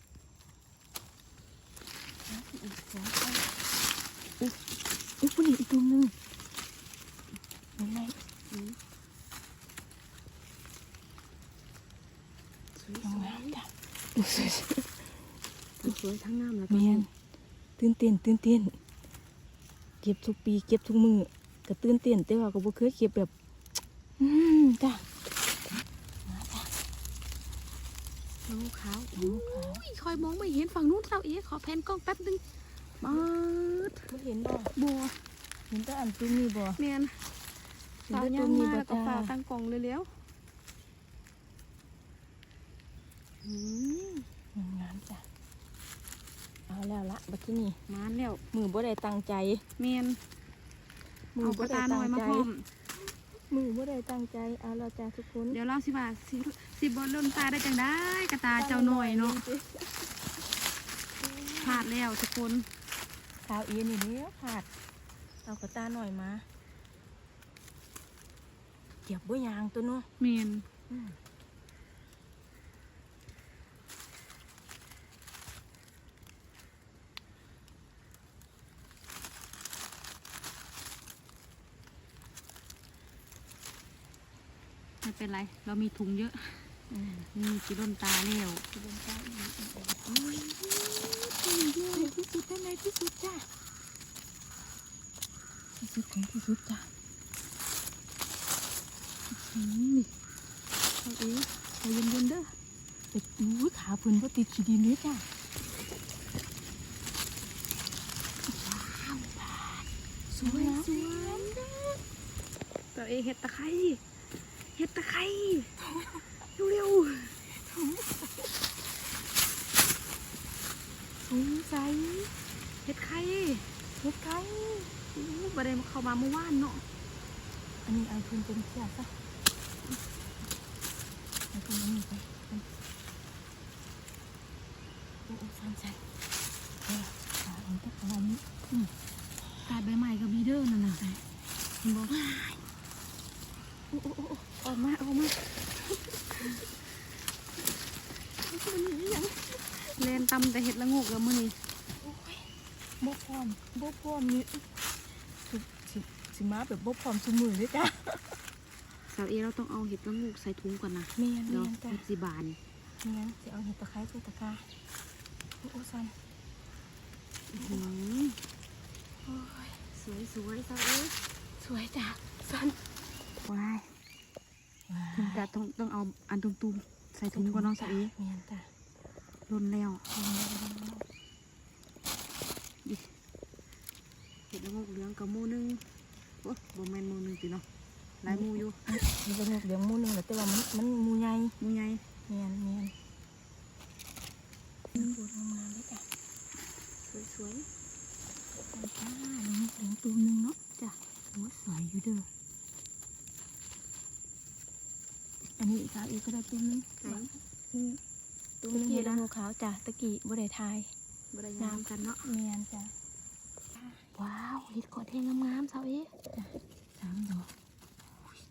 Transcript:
อีกสองคนอุ๊ยอุ๊ยผู้หญิงอีกตัวนึงเห็นไหมอืมสวยน้องามจ้ะสวยๆ ทั้งสวยทั้งงามแล้วๆเมียนตื่นเต้นตื่นเต้นเก็บทุกปีเก็บทุกมือก็ตื่นเต้นแต่ว่าก็บ่เคยเก็บแบบ อืมจ้ะน้องขาวน้องขาวอุ้ยคอยมองไม่เห็นฝั่งนู้นเราเอ๊ะขอแพนกล้องแป๊บนึงมาดไม่เห็นบ่บัวเห็นแต่อันตุ้มนี่บ่เมียนเห็นสาวแต่ย่าตุ้งมนี่มาบ่แล้วก็จ้าฝ่าตั้งกล่องเลยแล้วอืมงามจ้ะเอาแล้วละ บัดที่นี่มาแล้วมือบ่ได้ตั้งใจเมียนมือเอากบ่ระได้ตาหน่ตั้องยมาใจพร้อม มือบ่ได้ตั้งใจเอาและจ้ะทุกคนเดี๋ยวเราสิว่าสิสิบอลล่นตาได้จังได้กระตาเจ้าหน่อยเนาะพลาดแล้วทุกคนสาวเอียนี่เนี้ยผาดเอากระตาหน่อยมาเก็บบ่ยางตัวเนาะเมียนอืม เป็นไร เรามีถุงเยอะอนี่สิล่นตาแล้วที่บนต้อีกอีกโอ้ยในที่สุดในที่สุดจ้ะที่สุดของที่สุดจ้ะอืมเอาเอ๊ะใจเย็นๆเด้อแต่อุ้ขาเพิ่นบ่ติดขีดินเลยจ้ะสวยสวยตัวเอเห็ดตะไคร้ ห็ดตะไคร้เร็วสงสัยๆเห็ดไข่เฮ็ดไก่อู้บ่ได้มาเข้ามาเมื่อวานเนาะอันนี้เอาเพิ่นเป็นเสียซะเอาเพิ่นอันนี้ไปโอ้โอ้สั่นสั่นเออขาเองก็ประมาณนี้อืมกายใบใหม่กับบีเดอร์นั่นน่ะเห็นบ่โอ้โอ้โอ้โอ้ ออกมาออกมาแลนตำแต่เห็ดละโงกแล้วมื้อนี้บ่พร้อมบ่พร้อมนี่สิสิสิมาแบบบ่พร้อมซุมือเลยจ้ะสาวเอเราต้องเอาเห็ดละโงกใส่ถุงก่อนนะแม่นเนาะแม่นจ้ะเห็ดสิบานแม่นสิเอาเห็ดตะไคร้ใส่ตะกร้าโอ้โอ้สั่นอื้อหือโอ้ยสวยสวยสาวเอสวยจ้ะสั่นว้าย ว้าถึงจะต้องต้องเอาอันตุ่มๆใส่ถุงก่อนเน้องสาวเอแม่นจ้ะล้นแล้วแม่นแม่นแม่นเห็ดละโงกเหลืองกับหมูหนึงโอ้บ่แม่นหมูหนึงติเนาะหลายหมูอยู่มันจะงกเลี้ยงหมูหนึงแหละแต่ว่ามันมันหมูใหญ่หมูใหญ่แม่นแม่นมันปวดทำงานเลยจ้ะสวยสวยจ้าเลี้ยงเลี้ยงตัวหนึงเนาะจ้ะโอ้สวยอยู่เด้อ อันนี้อีกสาวอีกก็ได้ตัวหนึงๆไหนนี่ตัวตัวหนึงเมื่อเห็กี้ดนะงูขาวจ้ะตะกี้บ่ได้ทายบ่ได้ยามกันเนาะแม่นจ้ะว้าวเห็ดกอดแทงงามๆสาวเอสามดอก